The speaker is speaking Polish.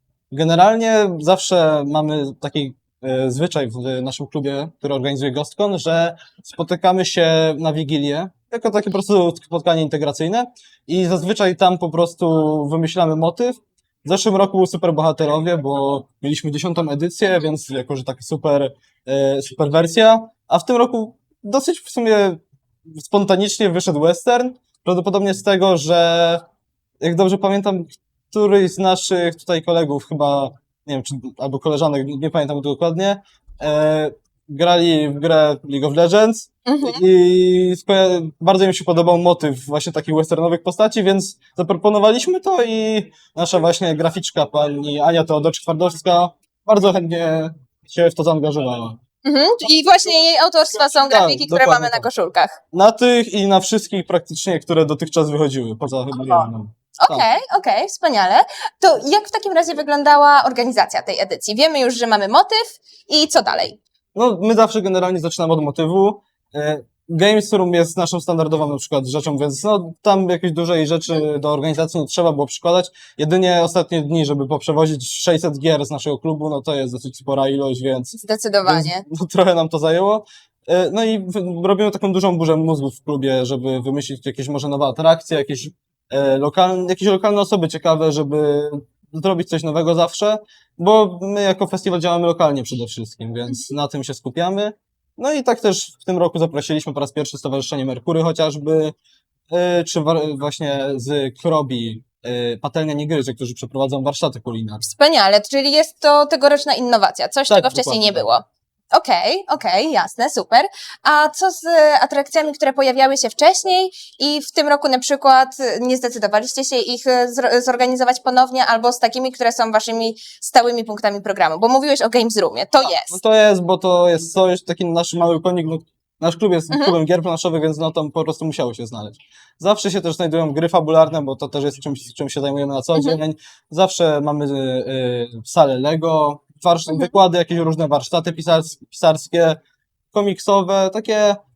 Generalnie zawsze mamy taki e, zwyczaj w naszym klubie, który organizuje Ghostcon, że spotykamy się na Wigilię, jako takie po prostu spotkanie integracyjne. I zazwyczaj tam po prostu wymyślamy motyw. W zeszłym roku był super bohaterowie, bo mieliśmy dziesiątą edycję, więc jako, że taka super, e, super wersja, a w tym roku dosyć w sumie spontanicznie wyszedł western, prawdopodobnie z tego, że jak dobrze pamiętam, któryś z naszych tutaj kolegów, chyba, nie wiem, czy, albo koleżanek, nie pamiętam dokładnie, e, grali w grę League of Legends Mhm. i bardzo im się podobał motyw właśnie takich westernowych postaci, więc zaproponowaliśmy to i nasza właśnie graficzka, pani Ania Teodor-Twardowska, bardzo chętnie się w to zaangażowała. Mhm. I właśnie jej autorstwa są Tak, grafiki, które dokładnie mamy na tak. koszulkach. Na tych i na wszystkich praktycznie, które dotychczas wychodziły, poza chyba jedną. Tak. Okej, okej, wspaniale. To jak w takim razie wyglądała organizacja tej edycji? Wiemy już, że mamy motyw i co dalej? No, my zawsze generalnie zaczynamy od motywu. E, Games Room jest naszą standardową na przykład rzeczą, więc no, tam jakiejś dużej rzeczy do organizacji nie trzeba było przykładać. Jedynie ostatnie dni, żeby poprzewozić 600 gier z naszego klubu, no to jest dosyć spora ilość, więc, Zdecydowanie. więc no, trochę nam to zajęło. E, No i robimy taką dużą burzę mózgów w klubie, żeby wymyślić jakieś może nowe atrakcje, jakieś, e, lokalne, jakieś lokalne osoby ciekawe, żeby zrobić coś nowego zawsze, bo my jako festiwal działamy lokalnie przede wszystkim, więc na tym się skupiamy. No i tak też w tym roku zaprosiliśmy po raz pierwszy Stowarzyszenie Merkury chociażby, e, czy właśnie z Krobi, e, Patelnia Niegryzie, którzy przeprowadzą warsztaty kulinarne. Wspaniale, czyli jest to tegoroczna innowacja, coś Tak, czego wcześniej nie dokładnie. było. Okej, okej, jasne, super. A co z e, atrakcjami, które pojawiały się wcześniej i w tym roku na przykład e, nie zdecydowaliście się ich e, zorganizować ponownie, albo z takimi, które są waszymi stałymi punktami programu? Bo mówiłeś o Games Roomie, to No jest. to jest, bo to jest coś, taki nasz mały konik, no, nasz klub jest Mhm. klubem gier planszowych, więc no tam po prostu musiało się znaleźć. Zawsze się też znajdują gry fabularne, bo to też jest czymś, czym się zajmujemy na co Mhm. dzień. Zawsze mamy y, y, salę Lego, warsz- Mhm. wykłady, jakieś różne warsztaty pisars- pisarskie, komiksowe, takie